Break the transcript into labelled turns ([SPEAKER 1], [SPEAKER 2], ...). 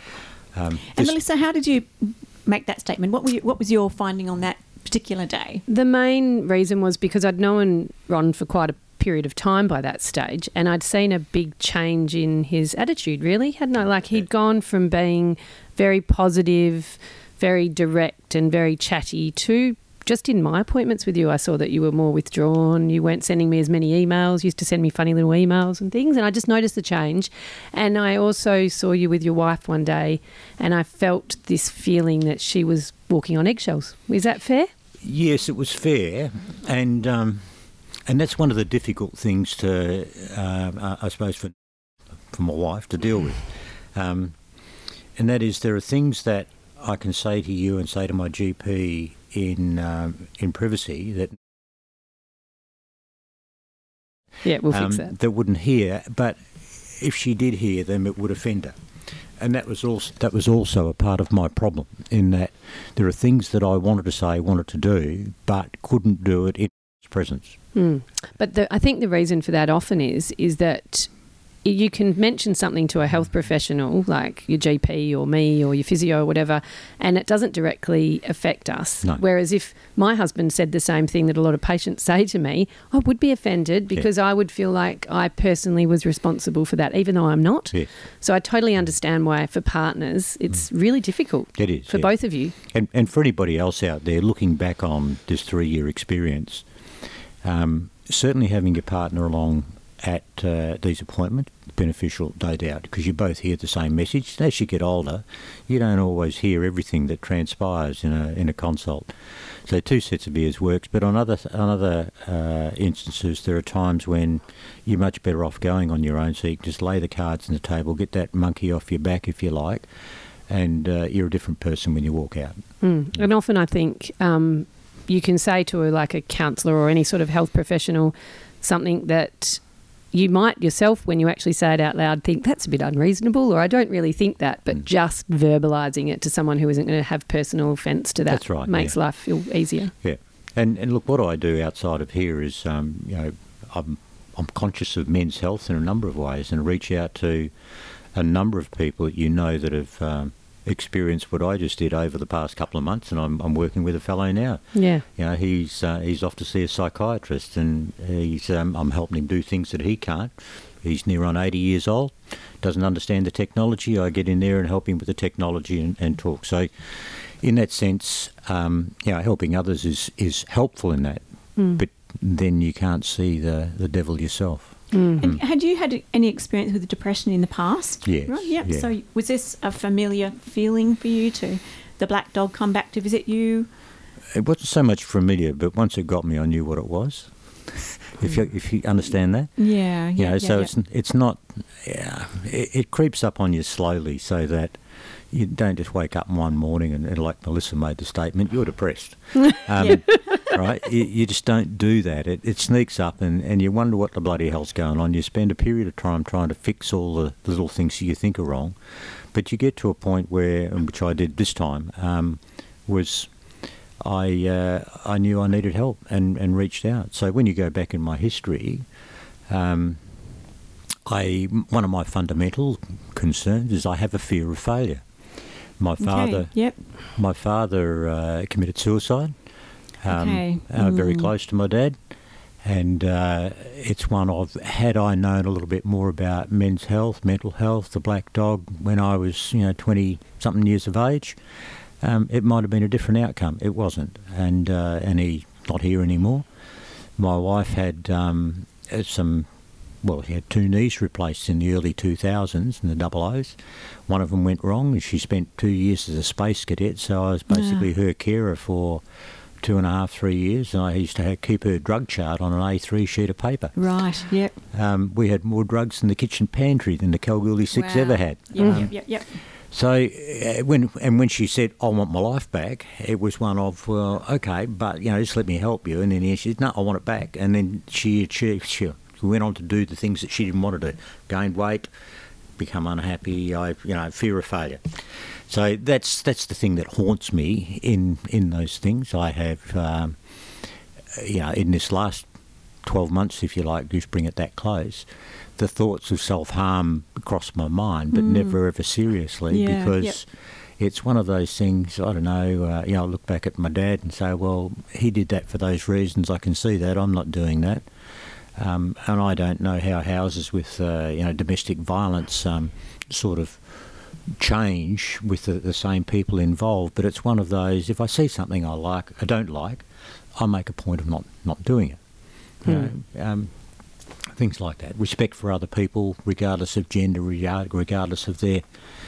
[SPEAKER 1] Um, and Melissa, how did you make that statement? What were you, what was your finding on that particular day?
[SPEAKER 2] The main reason was because I'd known Ron for quite a period of time by that stage, and I'd seen a big change in his attitude, really, hadn't I? Like he'd gone from being very positive, very direct, and very chatty to just in my appointments with you, I saw that you were more withdrawn. You weren't sending me as many emails. You used to send me funny little emails and things. And I just noticed the change. And I also saw you with your wife one day, and I felt this feeling that she was walking on eggshells. Is that fair?
[SPEAKER 3] Yes, it was fair, and um, and that's one of the difficult things to, uh, I suppose, for for my wife to deal with, um, and that is there are things that I can say to you and say to my GP in um, in privacy that
[SPEAKER 2] Yeah, we'll
[SPEAKER 3] um,
[SPEAKER 2] fix that.
[SPEAKER 3] that wouldn't hear, but if she did hear them, it would offend her. And that was also that was also a part of my problem in that there are things that I wanted to say, wanted to do, but couldn't do it in his presence.
[SPEAKER 2] Mm. But the, I think the reason for that often is is that you can mention something to a health professional like your GP or me or your physio or whatever, and it doesn't directly affect us.
[SPEAKER 3] No.
[SPEAKER 2] Whereas if my husband said the same thing that a lot of patients say to me, I would be offended because I would feel like I personally was responsible for that, even though I'm not.
[SPEAKER 3] Yes.
[SPEAKER 2] So I totally understand why for partners it's really difficult
[SPEAKER 3] It is
[SPEAKER 2] for
[SPEAKER 3] yeah.
[SPEAKER 2] both of you.
[SPEAKER 3] And, and for anybody else out there looking back on this three year experience, um, certainly having your partner along at uh, these appointments beneficial, no doubt, because you both hear the same message. As you get older, you don't always hear everything that transpires in a in a consult. So two sets of ears works, but on other on other uh, instances, there are times when you're much better off going on your own. So you can just lay the cards on the table, get that monkey off your back if you like, and uh, you're a different person when you walk out.
[SPEAKER 2] Mm. And often I think um, you can say to a, like a counsellor or any sort of health professional something that you might yourself, when you actually say it out loud, think that's a bit unreasonable, or I don't really think that. But
[SPEAKER 3] Mm.
[SPEAKER 2] just verbalising it to someone who isn't going to have personal offence to that
[SPEAKER 3] That's right,
[SPEAKER 2] makes
[SPEAKER 3] yeah.
[SPEAKER 2] life feel easier.
[SPEAKER 3] Yeah, and and look, what I do outside of here is, um, you know, I'm I'm conscious of men's health in a number of ways, and reach out to a number of people that you know that have um, experienced what I just did over the past couple of months, and I'm I'm working with a fellow now.
[SPEAKER 2] Yeah.
[SPEAKER 3] You know, he's uh, he's off to see a psychiatrist, and he's um, I'm helping him do things that he can't. He's near on 80 years old, doesn't understand the technology. I get in there and help him with the technology and, and talk. So, in that sense, um, you know, helping others is, is helpful in that,
[SPEAKER 2] Mm.
[SPEAKER 3] but then you can't see the, the devil yourself.
[SPEAKER 2] Mm.
[SPEAKER 1] And had you had any experience with depression in the past?
[SPEAKER 3] Yes,
[SPEAKER 1] Right. Yep.
[SPEAKER 3] yeah.
[SPEAKER 1] So was this a familiar feeling for you to the black dog come back to visit you?
[SPEAKER 3] It wasn't so much familiar, but once it got me, I knew what it was. If you if you understand that.
[SPEAKER 1] Yeah.
[SPEAKER 3] you
[SPEAKER 1] Yeah.
[SPEAKER 3] know,
[SPEAKER 1] yeah,
[SPEAKER 3] so
[SPEAKER 1] yeah.
[SPEAKER 3] it's it's not. Yeah, it, it creeps up on you slowly, so that you don't just wake up one morning and, and like Melissa made the statement, you're depressed, um, right? You, you just don't do that. It, it sneaks up, and, and you wonder what the bloody hell's going on. You spend a period of time trying to fix all the little things you think are wrong, but you get to a point where, which I did this time, um, was I uh, I knew I needed help and, and reached out. So when you go back in my history, um, I one of my fundamental concerns is I have a fear of failure. My
[SPEAKER 1] Okay,
[SPEAKER 3] father,
[SPEAKER 1] Yep.
[SPEAKER 3] my father uh, committed suicide. Um,
[SPEAKER 1] Okay.
[SPEAKER 3] uh, very
[SPEAKER 1] Mm.
[SPEAKER 3] close to my dad, and uh, it's one of had I known a little bit more about men's health, mental health, the black dog when I was you know twenty something years of age, um, it might have been a different outcome. It wasn't, and uh, and he's not here anymore. My wife had um, some. Well, she had two knees replaced in the early 2000s in the double O's. One of them went wrong, and she spent two years as a space cadet. So I was basically her carer for two and a half, three years. And I used to have, keep her drug chart on an A3 sheet of paper.
[SPEAKER 1] Right. Yep.
[SPEAKER 3] Um, we had more drugs in the kitchen pantry than the Kalgoorlie Six
[SPEAKER 1] Wow.
[SPEAKER 3] ever had.
[SPEAKER 1] Yep.
[SPEAKER 3] Um,
[SPEAKER 1] Yep. Yep. Yep.
[SPEAKER 3] So uh, when and when she said I want my life back, it was one of well, okay, but you know, just let me help you. And then she said, no, I want it back. And then she she she went on to do the things that she didn't want to do, gained weight, become unhappy. I you know fear of failure. So that's that's the thing that haunts me in in those things. I have um, you know in this last 12 months, if you like, just bring it that close, the thoughts of self harm cross my mind, but never ever seriously
[SPEAKER 1] Mm. Yeah,
[SPEAKER 3] because
[SPEAKER 1] yep.
[SPEAKER 3] it's one of those things. I don't know. Uh, you know, I look back at my dad and say, well, he did that for those reasons. I can see that. I'm not doing that. Um, and I don't know how houses with uh, you know domestic violence um, sort of change with the, the, same people involved. But it's one of those. If I see something I like, I don't like, I make a point of not not doing it. You know, um, things like that. Respect for other people, regardless of gender, regardless of their